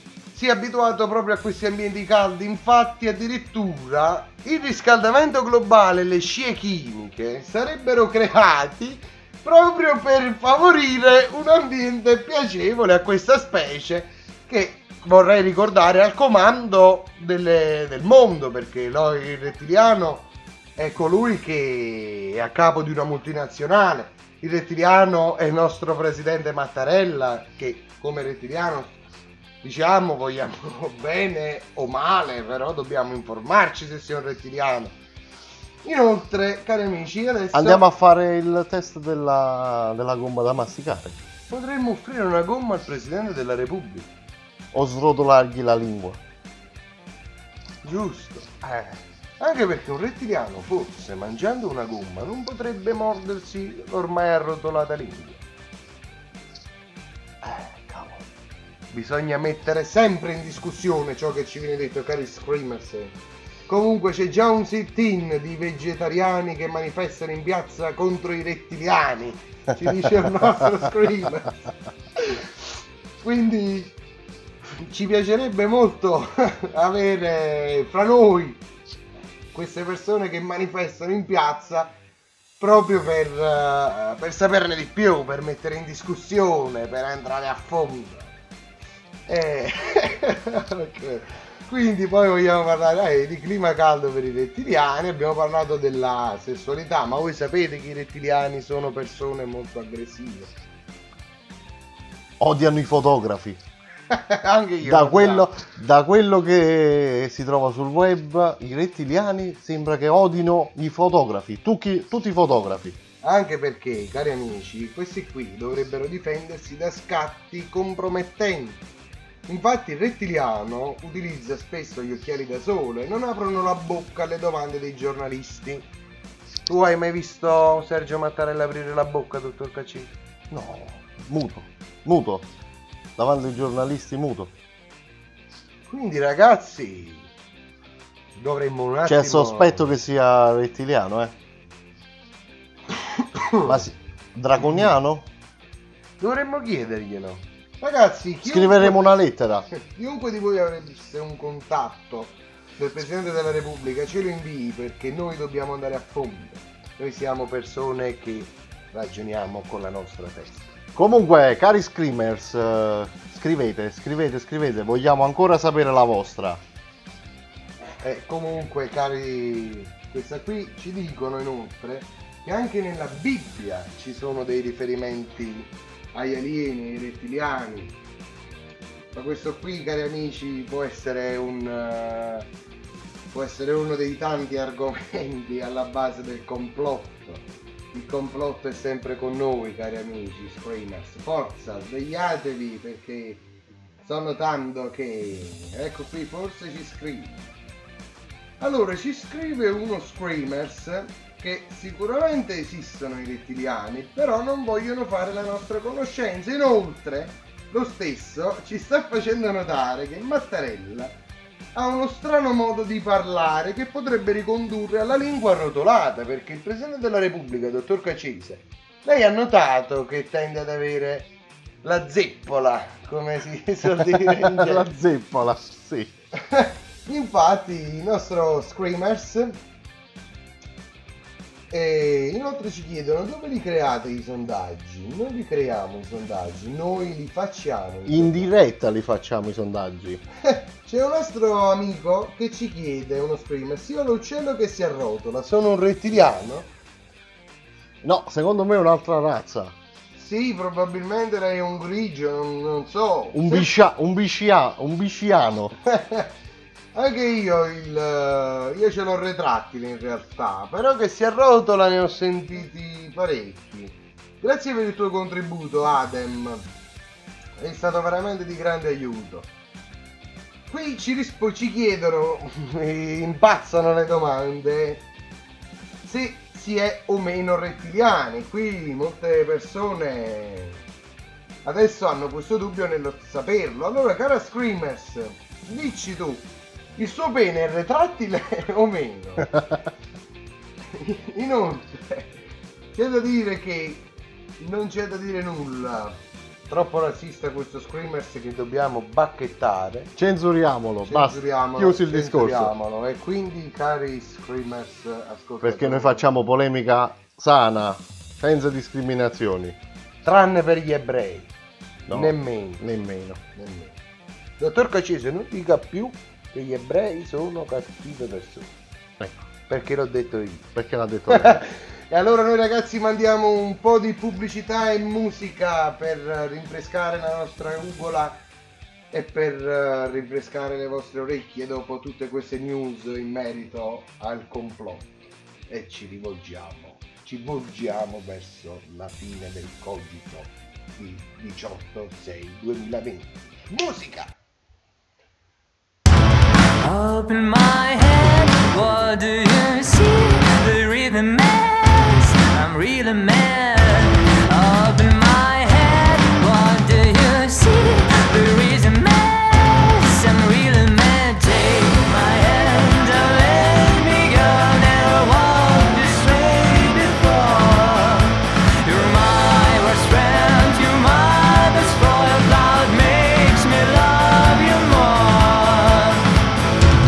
si è abituato proprio a questi ambienti caldi, infatti addirittura il riscaldamento globale e le scie chimiche sarebbero creati proprio per favorire un ambiente piacevole a questa specie che vorrei ricordare al comando delle- del mondo perché lo- il rettiliano è colui che è a capo di una multinazionale. Il rettiliano è il nostro presidente Mattarella che come rettiliano diciamo vogliamo bene o male però dobbiamo informarci se sia un rettiliano. Inoltre cari amici adesso Andiamo a fare il test della, della gomma da masticare. potremmo offrire una gomma al presidente della repubblica o srotolargli la lingua. Giusto. Eh. Anche perché un rettiliano forse mangiando una gomma non potrebbe mordersi l'ormai arrotolata lingua. Eh, cavolo. Bisogna mettere sempre in discussione ciò che ci viene detto, cari screamers. Comunque c'è già un sit-in di vegetariani che manifestano in piazza contro i rettiliani, ci dice il nostro screamer. Quindi ci piacerebbe molto avere fra noi queste persone che manifestano in piazza proprio per, eh, per saperne di più, per mettere in discussione, per entrare a fondo. Eh, ok. Quindi poi vogliamo parlare eh, di clima caldo per i rettiliani, abbiamo parlato della sessualità, ma voi sapete che i rettiliani sono persone molto aggressive. Odiano i fotografi. Anche io. Da lo quello, da quello che si trova sul web, i rettiliani sembra che odino i fotografi, tutti, tutti i fotografi. Anche perché, cari amici, questi qui dovrebbero difendersi da scatti compromettenti. Infatti il rettiliano utilizza spesso gli occhiali da sole e non aprono la bocca alle domande dei giornalisti. Tu hai mai visto Sergio Mattarella aprire la bocca, dottor Cacci? No, muto, muto. Davanti ai giornalisti muto. Quindi ragazzi, dovremmo un attimo... C'è il sospetto che sia rettiliano, eh. Ma si- draconiano? Dovremmo chiederglielo. Ragazzi, chiunque... Scriveremo una lettera. Chiunque di voi avesse un contatto del Presidente della Repubblica ce lo invii perché noi dobbiamo andare a fondo. Noi siamo persone che ragioniamo con la nostra testa. Comunque, cari screamers, eh, scrivete, scrivete, scrivete, vogliamo ancora sapere la vostra. E comunque, cari, questa qui ci dicono inoltre che anche nella Bibbia ci sono dei riferimenti agli alieni, ai rettiliani. Ma questo qui, cari amici, può essere un eh, può essere uno dei tanti argomenti alla base del complotto. Il complotto è sempre con noi, cari amici Screamers. Forza, svegliatevi perché sto notando che ecco qui forse ci scrive. Allora ci scrive uno Screamers che sicuramente esistono i rettiliani, però non vogliono fare la nostra conoscenza. Inoltre, lo stesso ci sta facendo notare che Mattarella ha uno strano modo di parlare che potrebbe ricondurre alla lingua arrotolata, perché il Presidente della Repubblica, dottor Cacese, lei ha notato che tende ad avere la zeppola, come si suol dire in la zeppola, sì. Infatti il nostro Screamers e inoltre ci chiedono dove li create i sondaggi? Noi li creiamo i sondaggi, noi li facciamo. In diretta li facciamo i sondaggi. C'è un nostro amico che ci chiede, uno screamer, io l'uccello che si arrotola, sono un rettiliano? No, secondo me è un'altra razza. Sì, probabilmente lei è un grigio, non, non so. Un, biscia- un, biscia- un bisciano. Anche io, il, eh, io ce l'ho retrattile in realtà, però che si arrotola ne ho sentiti parecchi. Grazie per il tuo contributo, Adem. è stato veramente di grande aiuto. Qui ci, rispo- ci chiedono, impazzano le domande, se si è o meno rettiliani. Qui molte persone adesso hanno questo dubbio nello saperlo. Allora, cara Screamers, dici tu, il suo pene è retrattile o meno? Inoltre, c'è da dire che non c'è da dire nulla. Troppo razzista questo Screamers che dobbiamo bacchettare. Censuriamolo, basta. Censuriamolo, Chiuso il discorso. censuriamolo. E quindi, cari Screamers, ascoltatori, Perché noi facciamo polemica sana, senza discriminazioni. tranne per gli ebrei, No, nemmeno. Nemmeno. nemmeno. Dottor Cacese, non dica più che gli ebrei sono cattive persone. Ecco. Perché l'ho detto io. Perché l'ha detto lei? E allora noi ragazzi mandiamo un po' di pubblicità e musica per rinfrescare la nostra ugola e per eh, rinfrescare le vostre orecchie dopo tutte queste news in merito al complotto. E ci rivolgiamo, ci volgiamo verso la fine del cogito di 18-6-2020. Musica! Up in my head, what do you see? The rhythm I'm really mad.